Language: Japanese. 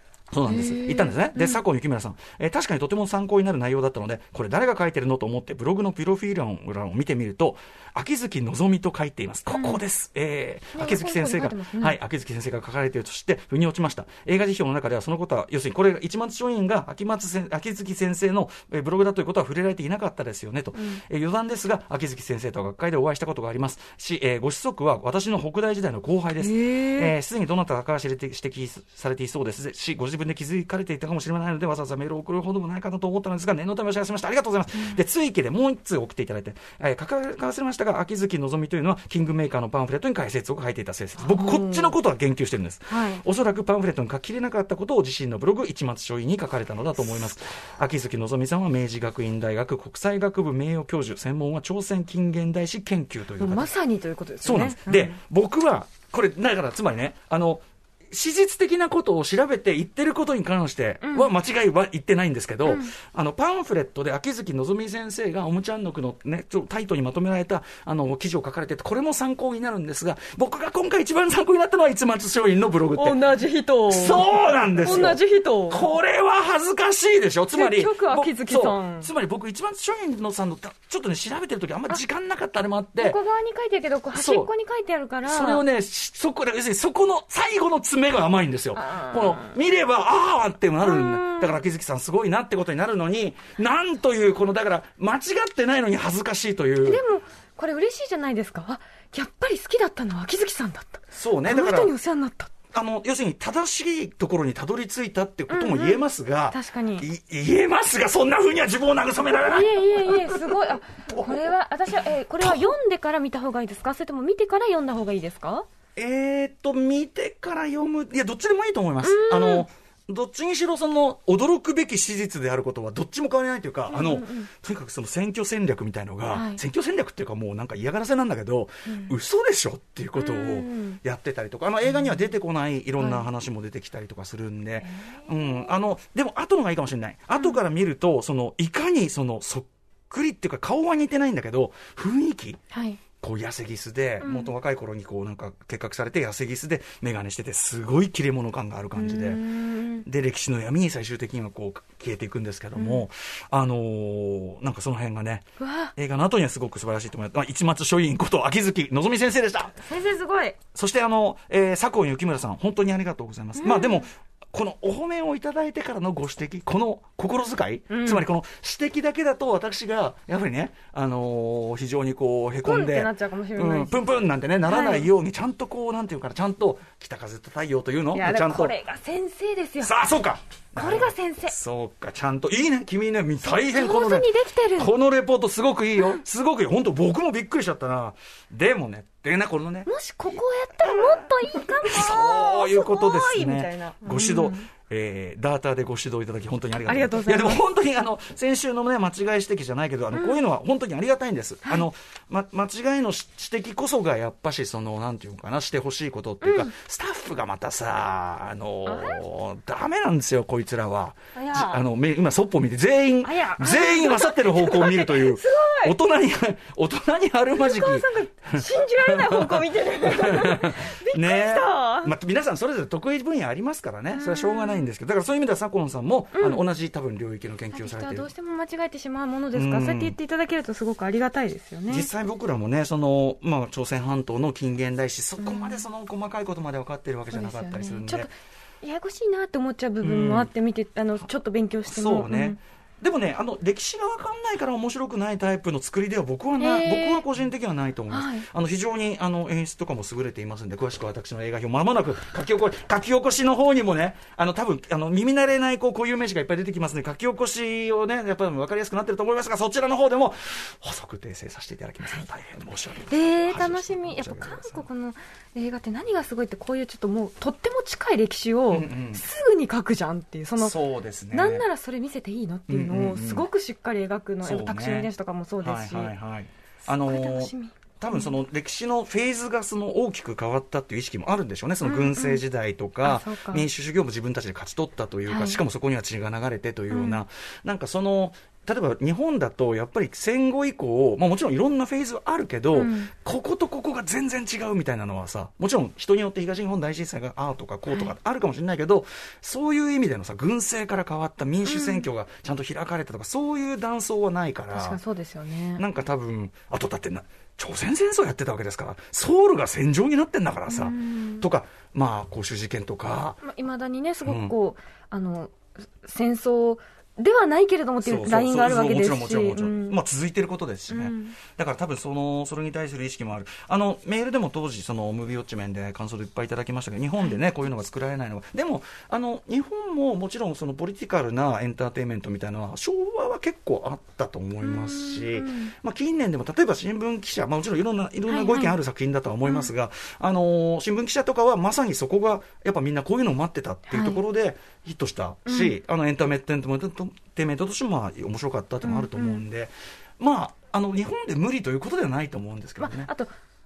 そうなんです。言ったんですね。で、佐藤幸村さん、えー確かにとても参考になる内容だったので、これ誰が書いてるのと思って、ブログのプロフィール欄を見てみると、秋月のぞみと書いています。ここです。えーね秋月先生が、ねはい、秋月先生が書かれているとして、腑に落ちました。映画辞表の中ではそのことは、要するにこれが一松書院が秋松先秋月先生のえーブログだということは触れられていなかったですよねと。えー余談ですが、秋月先生とは学会でお会いしたことがありますし、えーご子息は私の北大時代の後輩です。へーえーすでにどなたかが指摘されていそうですし、ご自分で気づかれていたかもしれないので、わざわざメールを送るほどもないかなと思ったのですが、念のためお知らせしました。ありがとうございます。で、追記でもう一通送っていただいて、えー、書か忘れましたが、秋月のぞみというのは、キングメーカーのパンフレットに解説を書いていた説です。僕、こっちのことは言及してるんです。はいおそらくパンフレットに書ききれなかったことを自身のブログ、一松書院に書かれたのだと思います。秋月のぞみさんは明治学院大学国際学部名誉教授、専門は朝鮮近現代史研究というまさにということですよねそうなんです。で、僕は、これ、だから、つまりね、あの、史実的なことを調べて言ってることに関しては間違いは言ってないんですけど、あの、パンフレットで秋月のぞみ先生がおむちゃんの句のね、ちょっとタイトにまとめられた、あの、記事を書かれてて、これも参考になるんですが、僕が今回一番参考になったのは、一松松陰のブログって。同じ人そうなんですよ。同じ人これは恥ずかしいでしょつまり。結局秋月さんつまり僕、一番松陰のさんの、たちょっとね、調べてる時あんまり時間なかったあれもあって。横側に書いてるけど端っこに書いてあるからそれをね、しそこで、要するにそこの最後の詰めが甘いんですよ。この、見れば、ああってなるんうん。だ。だから、木月さんすごいなってことになるのに、なんという、この、だから、間違ってないのに恥ずかしいという。でもこれ嬉しいじゃないですか。あやっぱり好きだったのは秋月さんだった。そうね、だからに、お世話になった。あの、要するに正しいところにたどり着いたってことも言えますが、確かに。い言えますが、そんな風には自分を慰められない。い。えいえいえすごい。あ これは私は、えーこれは読んでから見た方がいいですか？それとも見てから読んだ方がいいですか？えーっと、見てから読む、いや、どっちでもいいと思います。あの、どっちにしろその驚くべき史実であることはどっちも変わりないというか、あの、とにかくその選挙戦略みたいのが、はい。選挙戦略っていうかもうなんか嫌がらせなんだけど、嘘でしょっていうことをうん。やってたりとか、あの映画には出てこないいろんな話も出てきたりとかするんで、うん、あの、でも後のがいいかもしれない。後から見ると、その、いかにその、そっくりっていうか顔は似てないんだけど、雰囲気、はいこう痩せギスで、もっと若い頃にこうなんか結核されて痩せギスで眼鏡してて、すごい切れ者感がある感じで。で、歴史の闇に最終的にはこう消えていくんですけども、あのーなんかその辺がね、映画の後にはすごく素晴らしいと思います。まあ、一松書院こと秋月のぞみ先生でした。先生すごい。そしてあの、えー、左近幸村さん、本当にありがとうございます。まあでも、このお褒めをいただいてからのご指摘、この心遣い、うん。つまりこの指摘だけだと私が、やはりね、あのー非常にこう、へこんで、ポンってなっちゃうかもしれないうん、プンプンなんてね、ならないように、ちゃんとこう、なんていうかな、ちゃんと、北風と太陽というのちゃんと。もこれが先生ですよ。さあ、そうかこれが先生。そうか、ちゃんと、いいね、君ね、大変このね上手にできてる。このレポートすごくいいよ。すごくいい。本当僕もびっくりしちゃったな。でもね、でね、このね、もしここをやったらもっといいかも。そういうことですね。ご指導、えー、ダーターでご指導いただき、本当にありがとうございます。や、でも本当にあの、先週のね、間違い指摘じゃないけど、あの、こういうのは本当にありがたいんです。あの、ま、間違いの指摘こそが、やっぱし、その、なんていうのかな、してほしいことっていうか、スタッフがまたさ、あのーダメなんですよ、こいつらは。ああの、め今、そっぽを見て、全員全員勝ってる方向を見るという、大人に、大人にあるまじき。信じられない方向見てる。ねした。まあ、皆さんそれぞれ得意分野ありますからね、それはしょうがないんですけど、だからそういう意味では左近さんも、あの同じ多分領域の研究をされている。どうし。ても間違えてしまうものですか？ら、うん。そうやって言っていただけるとすごくありがたいですよね。実際僕らもね、その、まあ、朝鮮半島の近現代史、そこまでその細かいことまで分かっているわけじゃなかったりするんで。そうですよねちょっとややこしいなって思っちゃう部分もあって見て、あのちょっと勉強しても。そうね。でもね、あの歴史が分かんないから面白くないタイプの作りでは僕はな、へー僕は個人的にはないと思います。はいあの非常にあの演出とかも優れていますんで、詳しくは私の映画表、まもなく書き起こ書き起こしの方にもね、あの多分あの耳慣れないこう固有名詞がいっぱい出てきますので、書き起こしをね、やっぱり分かりやすくなってると思いますが、そちらの方でも補足訂正させていただきますので、大変申し訳ない。えー、楽しみ。やっぱ韓国の映画って何がすごいって、こういうちょっともう、とっても近い歴史をすぐに書くじゃんっていう、その、そうですね。なんならそれ見せていいのっていううんうんうんすごくしっかり描くの、そうねやっぱタクシー運転手とかもそうですし、はいはいはい。あの。多分その歴史のフェーズがその大きく変わったっていう意識もあるんでしょうね、その軍政時代とうんうんか。民主主義をも自分たちで勝ち取ったというか、はい。しかもそこには血が流れてというような、うん。なんかその、例えば日本だとやっぱり戦後以降、まあ、もちろんいろんなフェーズはあるけど、うん。こことここが全然違うみたいなのはさ、もちろん人によって東日本大震災がああとかこうとかあるかもしれないけど、そういう意味でのさ、軍政から変わった民主選挙がちゃんと開かれたとか、そういう断層はないから。確かにそうですよね。なんか多分、あとだってな、朝鮮戦争やってたわけですから、ソウルが戦場になってんだからさ、とか、まあ、公衆事件とか、まあ、未だにね、すごくこう、あの、戦争ではないけれどもっていうラインがあるわけですし。もちろんもちろんもちろん、うん。まあ続いてることですしね、うん。だから多分そのそれに対する意識もある。あのメールでも当時そのムービーウォッチメンで感想でいっぱいいただきましたけど日本でねこういうのが作られないのがでもあの日本ももちろんそのポリティカルなエンターテインメントみたいなのは昭和は結構あったと思いますし、うん。まあ近年でも例えば新聞記者、まあもちろんいろんないろんなご意見ある作品だとは思いますが、あの新聞記者とかはまさにそこがやっぱみんなこういうのを待ってたっていうところでヒットしたし、あのエンタメテインメントテインメントとしてもまあ面白かったってもあると思うんで、まあ、あの日本で無理ということではないと思うんですけどね。まあ、あと